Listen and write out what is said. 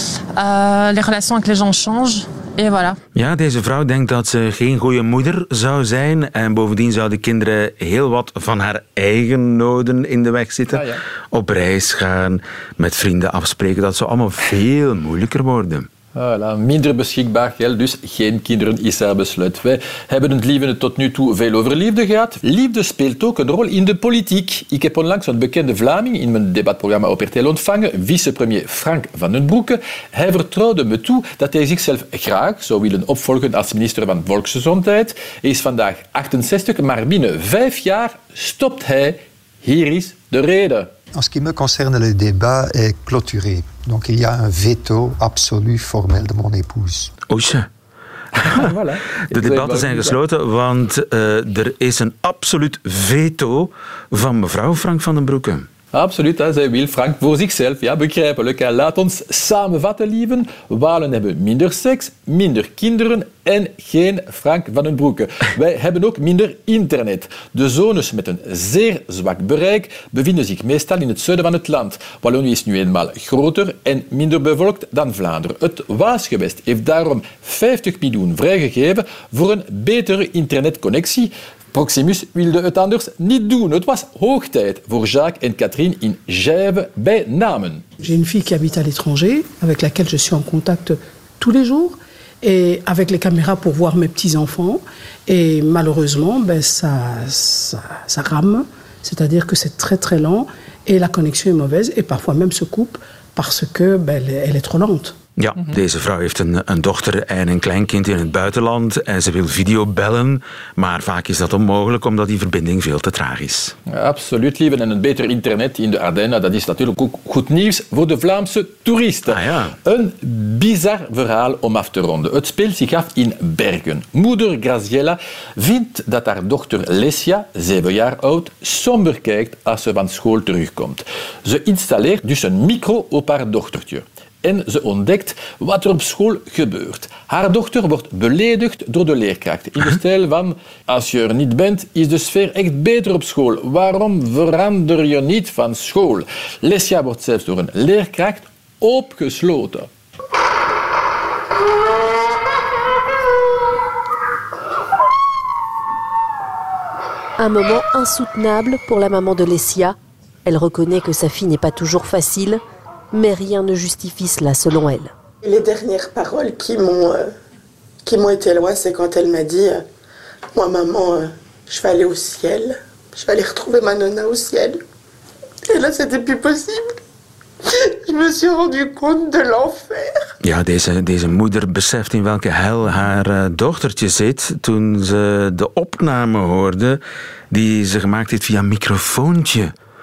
Euh, les relations avec les gens changent. Et voilà. Ja, deze vrouw denkt dat ze geen goede moeder zou zijn. En bovendien zouden kinderen heel wat van haar eigen noden in de weg zitten. Ja, ja. Op reis gaan, met vrienden afspreken. Dat zou allemaal veel moeilijker worden. Voilà, minder beschikbaar geld, dus geen kinderen is haar besluit. Wij hebben het liefde tot nu toe veel over liefde gehad. Liefde speelt ook een rol in de politiek. Ik heb onlangs een bekende Vlaming in mijn debatprogramma op RTL ontvangen, vicepremier Frank van den Broeke. Hij vertrouwde me toe dat hij zichzelf graag zou willen opvolgen als minister van Volksgezondheid. Hij is vandaag 68, maar binnen vijf jaar stopt hij. Hier is de reden. En ce qui me concerne, le débat est clôturé. Donc il y a un veto absolu formel de mon épouse. Oesje. voilà. De debatten zijn gesloten, want uh, er is een absoluut veto van mevrouw Frank van den Broeke. Absoluut, hè. zij wil Frank voor zichzelf. Ja, begrijpelijk. Hè. Laat ons samenvatten, lieven. Walen hebben minder seks, minder kinderen en geen Frank van den Broeke. Wij hebben ook minder internet. De zones met een zeer zwak bereik bevinden zich meestal in het zuiden van het land. Wallonië is nu eenmaal groter en minder bevolkt dan Vlaanderen. Het Waasgewest heeft daarom 50 miljoen vrijgegeven voor een betere internetconnectie. Proximus wilde niet doen. Het was hoog tijd voor Jacques en Catherine in Gève bij Namen. J'ai une fille qui habite à l'étranger, avec laquelle je suis en contact tous les jours, et avec les caméras pour voir mes petits-enfants. Et malheureusement, ben, ça, ça, ça rame, c'est-à-dire que c'est très très lent, et la connexion est mauvaise, et parfois même se coupe parce que ben, elle est trop lente. Ja, deze vrouw heeft een, een, dochter en een kleinkind in het buitenland en ze wil videobellen, maar vaak is dat onmogelijk omdat die verbinding veel te traag is. Ja, absoluut, lieve. En een beter internet in de Ardennen, dat is natuurlijk ook goed nieuws voor de Vlaamse toeristen. Ah, ja. Een bizar verhaal om af te ronden. Het speelt zich af in Bergen. Moeder Graziella vindt dat haar dochter Lesia, zeven jaar oud, somber kijkt als ze van school terugkomt. Ze installeert dus een micro op haar dochtertje en ze ontdekt wat er op school gebeurt. Haar dochter wordt beledigd door de leerkracht. In de stijl van, als je er niet bent, is de sfeer echt beter op school. Waarom verander je niet van school? Lesia wordt zelfs door een leerkracht opgesloten. Un moment insoutenable pour la maman de Lesia. Elle reconnaît que sa fille n'est pas toujours facile, mais rien ne justifie cela selon elle. Les dernières paroles qui m'ont euh, qui m'ont été loin, c'est quand elle m'a dit euh, Moi, maman, euh, je vais aller au ciel. Je vais aller retrouver ma nonna au ciel. Et là, c'était plus possible. Je me suis rendu compte de l'enfer. Ja, deze, deze moeder beseft in welke hel haar uh, dochtertje zit toen ze de opname hoorde die ze gemaakt heeft via een microfoontje.